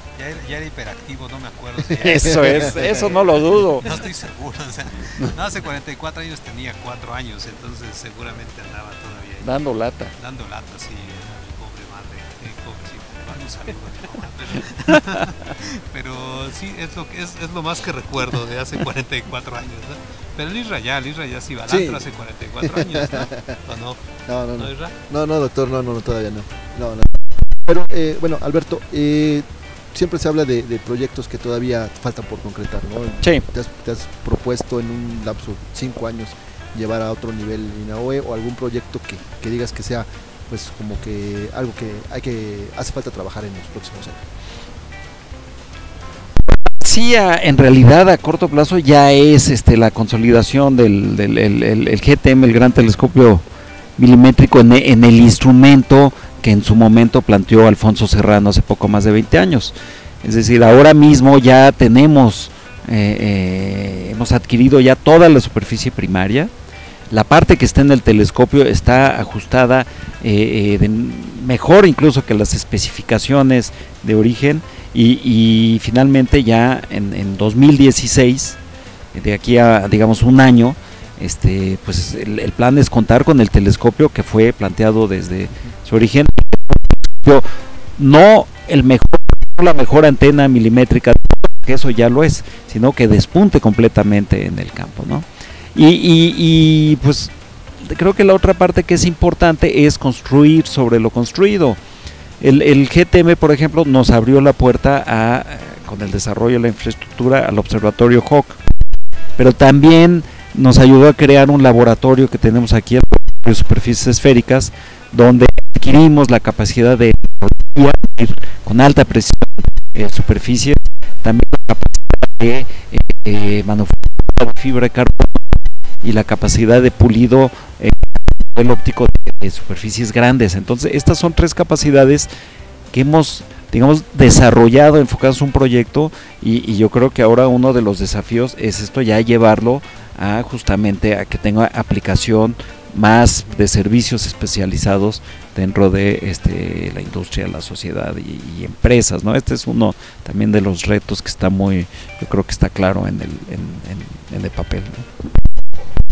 Ya era, ya era hiperactivo, no me acuerdo. si Eso es, eso no lo dudo. No estoy seguro, o sea, no, hace 44 años tenía 4 años, entonces seguramente andaba todavía ahí, Dando lata. dando lata, sí, a mi pobre madre, mando un saludo mi pero, pero sí, es lo, que- es, es lo más que recuerdo de hace 44 años, ¿no? Pero el Isra ya, el Isra ya sí va al Sí. hace 44 años, ¿no? ¿O no? No, no, no. ¿No? No, no, doctor, no, no, no, todavía no. No, no. Pero, eh, bueno, Alberto, eh, siempre se habla de, de proyectos que todavía faltan por concretar, ¿no? Sí. Te has, te has propuesto en un lapso de cinco años llevar a otro nivel INAOE o algún proyecto que, que digas que sea pues como que algo que hay que hace falta trabajar en los próximos años. Sí, en realidad a corto plazo ya es este la consolidación del, del el, el- el GTM, el gran telescopio milimétrico en, en el instrumento que en su momento planteó Alfonso Serrano hace poco más de 20 años. Es decir, ahora mismo ya tenemos, eh, eh, hemos adquirido ya toda la superficie primaria. La parte que está en el telescopio está ajustada eh, mejor incluso que las especificaciones de origen y, y finalmente ya en, en 2016, de aquí a digamos un año, este, pues el, el plan es contar con el telescopio que fue planteado desde su origen. No el mejor, la mejor antena milimétrica, que eso ya lo es, sino que despunte completamente en el campo, ¿no? Y, y- y, pues creo que la otra parte que es importante es construir sobre lo construido. El, el GTM, por ejemplo, nos abrió la puerta a, eh, con el desarrollo de la infraestructura al observatorio Hawk, pero también nos ayudó a crear un laboratorio que tenemos aquí, de superficies esféricas, donde adquirimos la capacidad de con alta presión eh, superficies, también la capacidad de eh, eh, manufactura de fibra de carbono y la capacidad de pulido eh, el óptico de, de superficies grandes. Entonces, estas son tres capacidades que hemos, digamos, desarrollado, enfocados en un proyecto y, y yo creo que ahora uno de los desafíos es esto ya llevarlo a justamente a que tenga aplicación más de servicios especializados dentro de este la industria, la sociedad y, y empresas, ¿no? Este es uno también de los retos que está muy, yo creo que está claro en el, en, en- en el papel. ¿no?